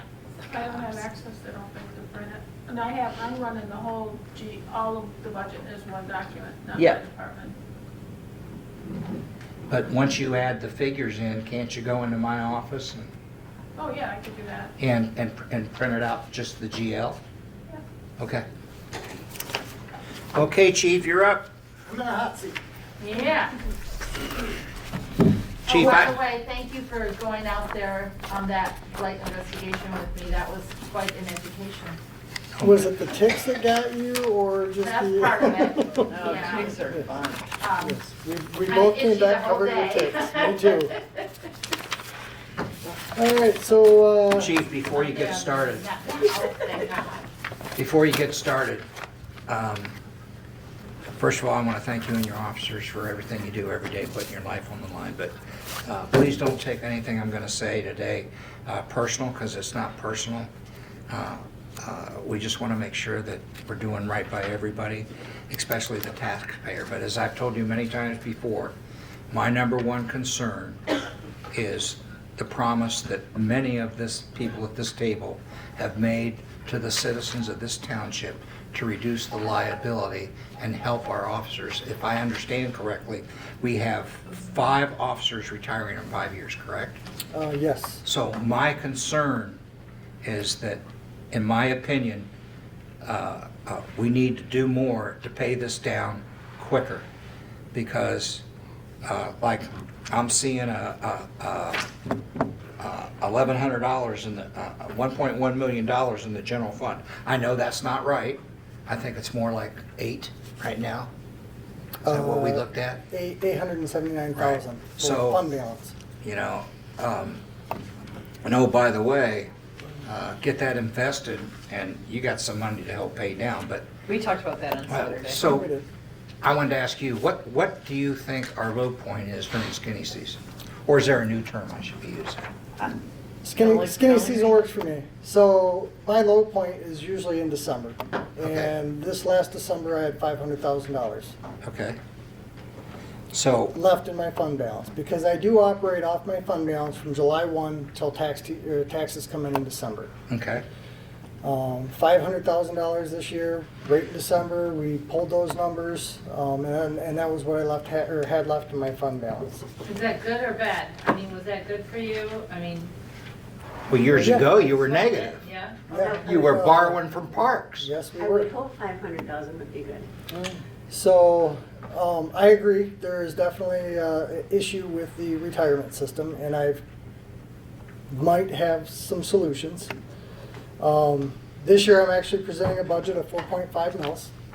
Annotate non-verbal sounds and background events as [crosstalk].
I don't have access to don't think to print it. And I have, I'm running the whole G, all of the budget is one document, not by Yeah. department. But once you add the figures in, can't you go into my office and, Oh, yeah, I could do that. and, and, and print it out, just the GL? Yeah. Okay. Okay, chief, you're up. I'm in a hot seat. Yeah. Chief, Oh, by the I, way, thank you for going out there on that light investigation with me. That was quite an education. Was it the ticks that got you, or just the? That's part of it. Yeah. Pigs are fun. Um, Yes, [laughs] we, we I'm both came itchy the back whole covered with day. ticks, me too. [laughs] All right, so, uh, chief, before you get started, Not that whole thing, not much. before you get started, um, first of all, I want to thank you and your officers for everything you do every day, putting your life on the line. But uh, please don't take anything I'm going to say today uh, personal, because it's not personal. Uh, uh, We just want to make sure that we're doing right by everybody, especially the taxpayer. But as I've told you many times before, my number one concern is the promise that many of this, people at this table have made to the citizens of this township to reduce the liability and help our officers. If I understand correctly, we have five officers retiring in five years, correct? uh, yes, So my concern is that, in my opinion, uh, uh, we need to do more to pay this down quicker. Because, uh, like, I'm seeing a, a, a eleven hundred dollars in the, uh, one point one million dollars in the general fund. I know that's not right. I think it's more like eight right now. Is that what we Uh, looked at? eight, eight hundred and seventy-nine thousand Right. So- for fund balance. you know. Um, and oh, by the way, uh, get that invested, and you got some money to help pay down. But We talked about that on Saturday. We so did. I wanted to ask you, what what do you think our low point is during skinny season, or is there a new term I should be using? Skinny, Like skinny calendar. season works for me. So my low point is usually in December. Okay. And this last December, I had five hundred thousand dollars Okay. So left in my fund balance because I do operate off my fund balance from July one till tax, t- er, taxes come in in December. okay, Um, five hundred thousand dollars this year, right in December, we pulled those numbers, um, and, and that was what I left, ha- or had left in my fund balance. Is that good or bad? I mean, was that good for you? I mean. well, years Yeah. ago you were was it? negative. Yeah? Yeah. You were borrowing from parks. Yes, we I would were. hope five hundred thousand would be good. So, um, I agree, there is definitely, uh, an issue with the retirement system, and I've, might have some solutions. Um, this year, I'm actually presenting a budget of four point five mils.